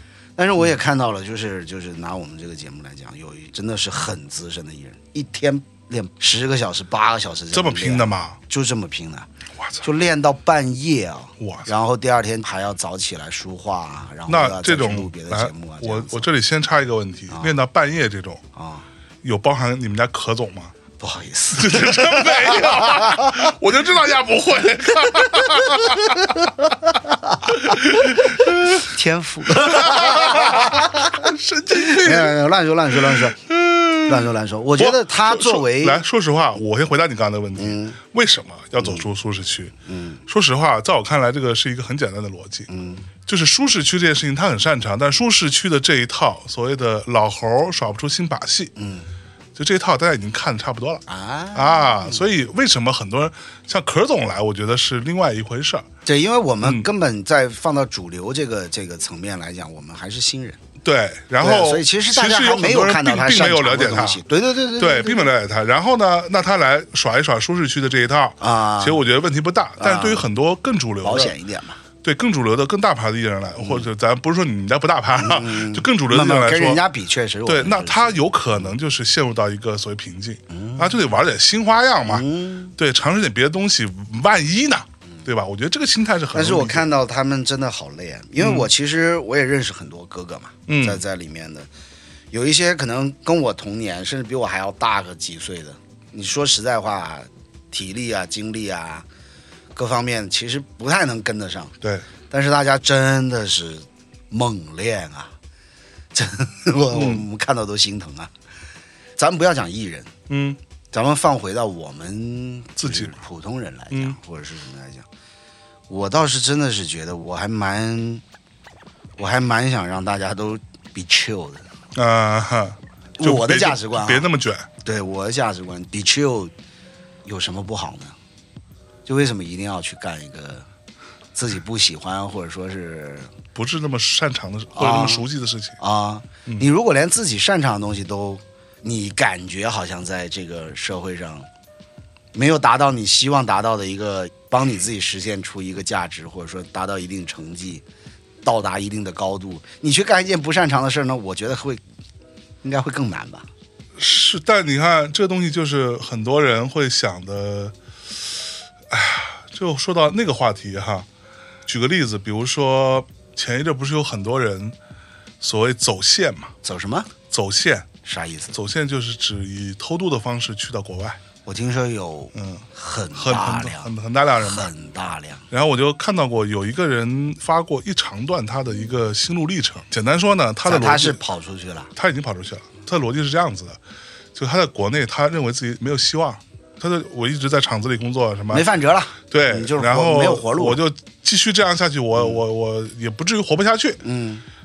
但是我也看到了，就是就是拿我们这个节目来讲，有一真的是很资深的艺人，一天练十个小时、八个小时这么练拼的，吗？就这么拼的，我操！就练到半夜啊哇，塞然后第二天还要早起来书画啊，然后又那要这再去录种别的来节目啊，，这我样子我这里先插一个问题，练到半夜这种，啊，有包含你们家可总吗？不好意 思，真没有， 我就知道丫不会。 天赋，神经没有病。没有乱说乱说乱 说乱说乱说， 我觉得他作为嗯来说实话，我先回答你刚才的问题，为什么要走出舒适区？嗯，说实话，在我看来，这个是一个很简单的逻辑。嗯，就是舒适区这件事情，他很擅长，但舒适区的这一套所谓的老猴儿耍不出新把戏。嗯，就这一套，大家已经看的差不多了。啊，啊，所以为什么很多人像可总来，我觉得是另外一回事儿。对，因为我嗯们根本在放到主流这个这个层面来讲，我们还是新人。对，然对啊后所以其实大家还有没很多人看到并他并擅没有长了的解东他，西，对对对对对，并没有了解他。然后呢，那他来耍一耍舒适区的这一套啊其实我觉得问题不大。但是对于很多更主流的，保险一点嘛，嗯对更主流的、更大牌的艺人来，或者咱不是说你们家不大牌啊，就更主流的那艺人么来嗯跟说人，家比，确实我对，们那是他有可能就是陷入到一个所谓瓶颈，嗯啊，就得玩点新花样嘛，对，尝试点别的东西，万一呢，对吧？我觉得这个心态是很，嗯但是我，看到他们真的好累啊，因为我其实我也认识很多哥哥嘛，嗯在在里面的，有一些可能跟我同年，甚至比我还要大个几岁的。你说实在话，体力啊、精力啊，各方面其实不太能跟得上。对，但是大家真的是猛练啊， 真我、嗯我们看到都心疼啊。咱们不要讲艺人，嗯，咱们放回到我们自己就是普通人来讲，嗯或者是什么来讲，我倒是真的是觉得我还蛮，我还蛮想让大家都 be chill 的。啊哈，就我的别价值观啊别那么卷，对我的价值观，be chill 有什么不好呢？就为什么一定要去干一个自己不喜欢或者说是不是那么擅长的或者那么熟悉的事情，啊？你如果连自己擅长的东西都，你感觉好像在这个社会上没有达到你希望达到的一个，帮你自己实现出一个价值，或者说达到一定成绩，到达一定的高度，你去干一件不擅长的事儿呢，我觉得会应该会更难吧？是，但你看这东西就是很多人会想的，哎呀，就说到那个话题哈，举个例子，比如说前一阵不是有很多人所谓走线嘛，走什么？走线。啥意思？走线就是指以偷渡的方式去到国外，我听说有嗯，很很大很量、很嗯很大 量人吧。很大量，然后我就看到过有一个人发过一长段他的一个心路历程。简单说呢，他的但他逻辑是跑出去了，他已经跑出去了，他的逻辑是这样子的，就他在国内他认为自己没有希望，他就我一直在厂子里工作什么没，饭辙了。对你就是，活然后没有活路我就继续这样下去，我我我也不至于活不下去，嗯，